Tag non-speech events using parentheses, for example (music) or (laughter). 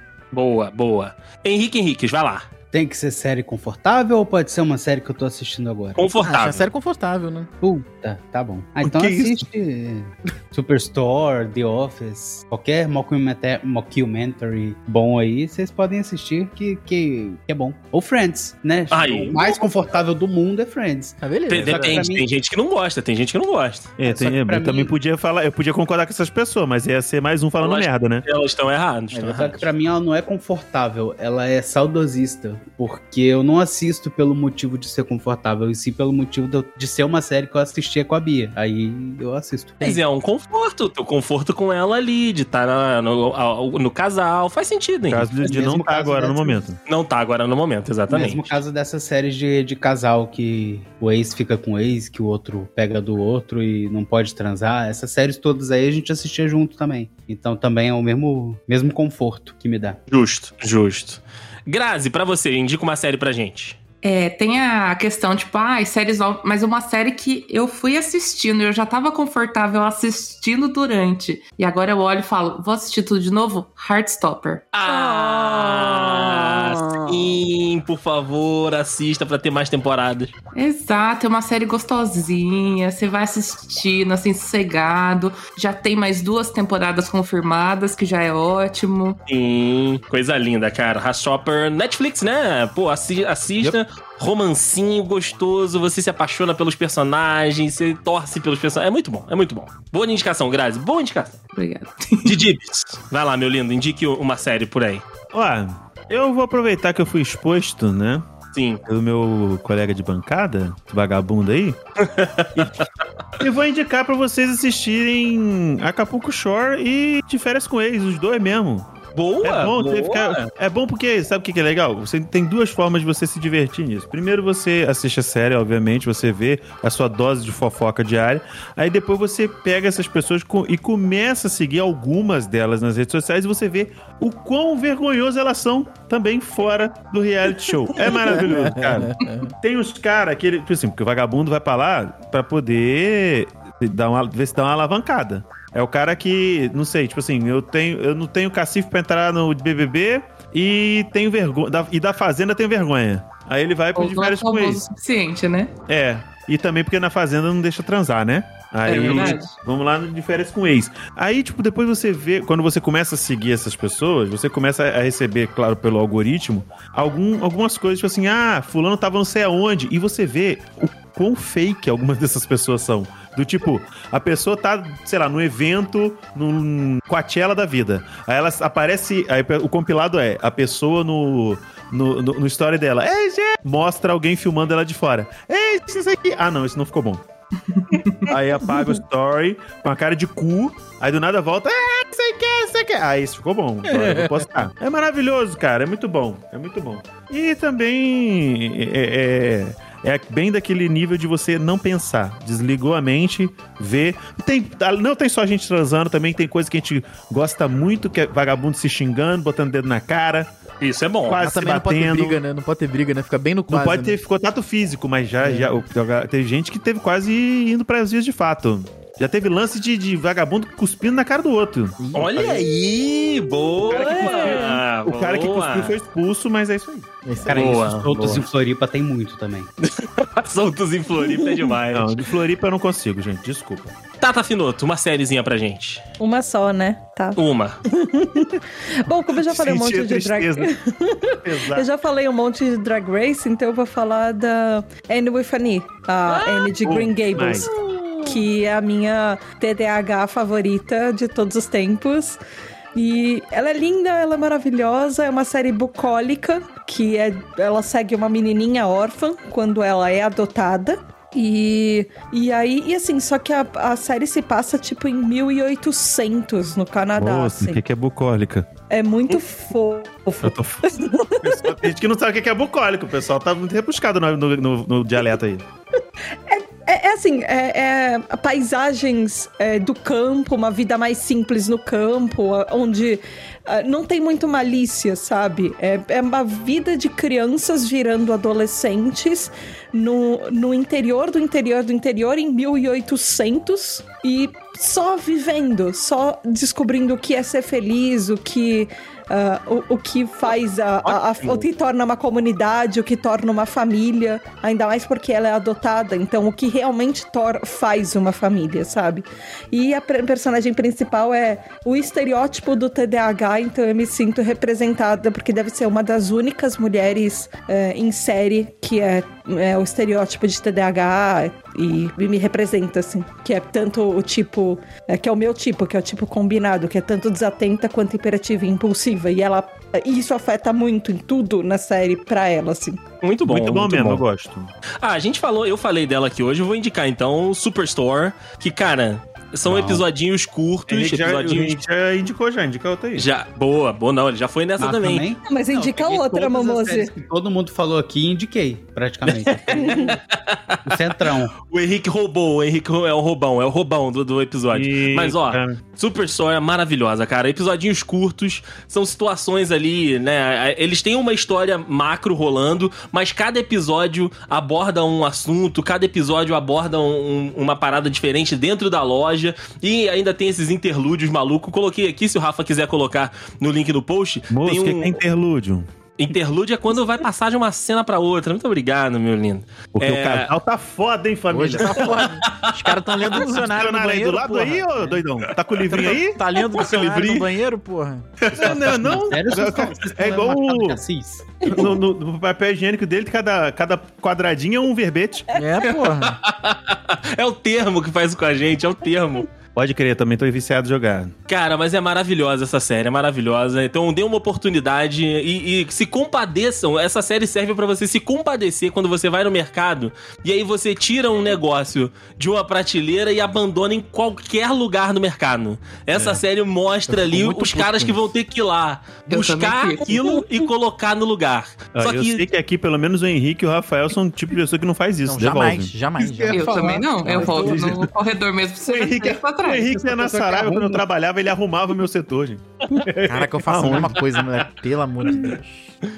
Boa, boa. Henrique Henriques, vai lá. Tem que ser série confortável ou pode ser uma série que eu tô assistindo agora? Tá Ah, é uma Confortável. série confortável, né? Puta, tá bom. Ah, então que é isso? assiste é, Superstore, The Office, qualquer mockumenta- mockumentary bom aí, vocês podem assistir que, que, que é bom. Ou Friends, né? Aí. O mais confortável do mundo é Friends. Ah, beleza. Tem- só que pra Depende, mim- tem gente que não gosta, tem gente que não gosta. É, Só tem- que eu pra também mim- podia falar, eu podia concordar com essas pessoas, mas ia ser mais um falando Eu acho- merda, né? Elas estão erradas. É, estão só que erradas. pra mim ela não é confortável, ela é saudosista. Porque eu não assisto pelo motivo de ser confortável, e sim pelo motivo de, eu- de ser uma série que eu assistia com a Bia. Aí eu assisto. Mas é um conforto, teu conforto com ela ali, de estar no, ao- no casal, faz sentido, hein? Caso de, de não Mesmo estar caso agora no dessa- momento. Não tá agora no momento, exatamente. Mesmo caso dessas séries de, de casal que o ex fica com o ex, que o outro pega do outro e não pode transar. Essas séries todas aí a gente assistia junto também. Então também é o mesmo, mesmo conforto que me dá. Justo, justo. Grazi, pra você, indica uma série pra gente. É, tem a questão, tipo, ah, séries novas, mas uma série que eu fui assistindo, eu já tava confortável assistindo durante. E agora eu olho e falo, vou assistir tudo de novo? Heartstopper. Ah, Ah. sim, por favor, assista pra ter mais temporadas. Exato, é uma série gostosinha, você vai assistindo, assim, sossegado. Já tem mais duas temporadas confirmadas, que já é ótimo. Sim, coisa linda, cara. Heartstopper, Netflix, né? Pô, assi- assista, romancinho gostoso, você se apaixona pelos personagens, você torce pelos personagens. É muito bom, é muito bom. Boa indicação, Grazi, boa indicação. Obrigada. Didibs, vai lá, meu lindo, indique uma série por aí. Ó, eu vou aproveitar que eu fui exposto, né? Sim. Do meu colega de bancada, esse vagabundo (laughs) aí. e, e vou indicar pra vocês assistirem Acapulco Shore e De Férias com Eles, os dois mesmo. Boa! é bom, boa. você ficar- é bom porque, sabe o que que é legal? Você tem duas formas de você se divertir nisso. Primeiro você assiste a série, obviamente, você vê a sua dose de fofoca diária. Aí depois você pega essas pessoas co- e começa a seguir algumas delas nas redes sociais e você vê o quão vergonhoso elas são também fora do reality show. É maravilhoso, (laughs) cara. Tem os caras que ele, tipo assim, porque o vagabundo vai pra lá pra poder dar uma, ver se dá uma alavancada. É o cara que, não sei, tipo assim, eu tenho, eu não tenho cacife pra entrar no BBB e tenho vergonha da- e da fazenda tenho vergonha. Aí ele vai pro Ou de não é férias com famoso ele. o suficiente, né? É. E também porque na fazenda não deixa transar, né? Aí, É verdade. vamos lá de férias com ex. Aí, tipo, depois você vê, quando você começa a seguir essas pessoas, você começa a receber, claro, pelo algoritmo, algum, algumas coisas, tipo assim, ah, fulano tava não sei aonde. E você vê o quão fake algumas (laughs) dessas pessoas são. Do tipo, a pessoa tá, sei lá, num evento, num Coachella da vida. Aí ela aparece, aí o compilado é a pessoa no, no, no, no story dela. Ei, gente! Mostra alguém filmando ela de fora. Ei, isso aqui. Ah, não, isso não ficou bom. aí apaga o story com a cara de cu. Aí do nada volta. É, não sei o que, não sei o que. Ah, isso ficou bom. Agora eu vou postar. É maravilhoso, cara. É muito bom. É muito bom. E também é, é, é bem daquele nível de você não pensar. Desligou a mente, vê. Tem, não tem só gente transando, também tem coisa que a gente gosta muito, que é vagabundo se xingando, botando dedo na cara. Isso é bom. Quase Mas se também não pode ter batendo. briga, né? Não pode ter briga, né? Fica bem no Não quase. pode né? ter contato físico, mas já, já o- joga- teve gente que teve quase indo para as vias de fato. Já teve lance de, de vagabundo cuspindo na cara do outro. Olha aí, boa! cara que o cara que boa. cuspiu foi expulso, mas é isso aí. Esse Cara, Boa, isso soltos boa. em Floripa tem muito também. Soltos em Floripa é demais. Não, de Floripa eu não consigo, gente. Desculpa. Tata Finoto, uma sériezinha pra gente. Uma só, né? Tá. Uma. Bom, como eu já falei um Senti monte a de drag. tristeza. (laughs) (laughs) Eu Pesado. já falei um monte de Drag Race, então eu vou falar da Anne with an E, Ah! a Anne de Green Gables. Que é a minha TDAH favorita de todos os tempos. E ela é linda, ela é maravilhosa, é uma série bucólica, que é, ela segue uma menininha órfã quando ela é adotada. E, e aí, e assim, só que a, a série se passa tipo em 1800 no Canadá. Nossa, o assim. que, que é bucólica? (laughs) É muito fofo. Eu tô... (laughs) Pessoal, tem gente que não sabe o que que é bucólico. O pessoal tá muito rebuscado no, no- no- no dialeto aí. É, é assim, é, é paisagens é, do campo, uma vida mais simples no campo, a- onde ah, não tem muito malícia, sabe? É, é uma vida de crianças virando adolescentes no, no interior do interior do interior em 1800 e só vivendo, só descobrindo o que é ser feliz, o que. ah, o, o que faz a, a- a- o que torna uma comunidade, o que torna uma família, ainda mais porque ela é adotada, então o que realmente tor faz uma família, sabe? E a pre- personagem principal é o estereótipo do TDAH lá, então eu me sinto representada, porque deve ser uma das únicas mulheres é, em série que é, é o estereótipo de TDAH e, e me representa, assim. Que é tanto o tipo. é, que é o meu tipo, que é o tipo combinado, que é tanto desatenta quanto imperativa e impulsiva. E ela. E isso afeta muito em tudo na série pra ela, assim. Muito bom. muito bom mesmo, eu gosto. Ah, a gente falou, eu falei dela aqui hoje, eu vou indicar então o Superstore, que, cara, são Não. episodinhos A curtos, gente já, a episodinhos. gente já indicou, já indica outra aí. Já, boa, boa não, ele já foi nessa Ah, também. Ah, Mas indica peguei outra, todas as séries Momose. que Todo mundo falou aqui e indiquei, (laughs) praticamente. (laughs) o centrão. O Henrique roubou, o Henrique é o roubão, é o roubão do, do episódio. E- Mas ó, cara, Super Sawyer é maravilhosa, cara. Episodinhos curtos, são situações ali, né? Eles têm uma história macro rolando, mas cada episódio aborda um assunto, cada episódio aborda um- um- uma parada diferente dentro da loja e ainda tem esses interlúdios maluco. Coloquei aqui, se o Rafa quiser colocar no link do post, Moço, tem o que um que é interlúdio? interlúdio é quando vai passar de uma cena pra outra. Muito obrigado, meu lindo. Porque É. o casal tá foda, hein, Hoje família? tá foda. (laughs) Os caras estão lendo o dicionário no Dicionário aí banheiro, do lado porra. aí, ô doidão? Tá com o livrinho (laughs) aí? Tá É lendo o dicionário livrinho. no banheiro, porra. Não, não. (laughs) Sério, vocês É estão- vocês estão é lendo igual Machado o, de Assis? no, no- no papel higiênico dele, cada, cada quadradinho é um verbete. É, porra. É o termo que faz com a gente, é o termo. Pode crer, também tô viciado a jogar. Cara, mas é maravilhosa essa série, é maravilhosa. Então dê uma oportunidade e, e se compadeçam. Essa série serve pra você se compadecer quando você vai no mercado e aí você tira um negócio de uma prateleira e abandona em qualquer lugar no mercado. Essa série mostra Eu fico ali muito os puto caras com que isso. vão ter que ir lá Eu buscar também fico. aquilo e colocar no lugar. Ah, Só eu sei que que aqui, pelo menos o Henrique e o Rafael são o tipo de pessoa que não faz (laughs) isso. Não, devolve. jamais, jamais, jamais. Eu falar. também não. Eu Mas volto tudo- no corredor mesmo pra O você já Henrique, sair pra o trás. Henrique é na pessoa que Saraiva, quando eu arruma. trabalhava, ele arrumava o meu setor, gente. Caraca, eu faço a mesma coisa, moleque. Pelo amor de Deus.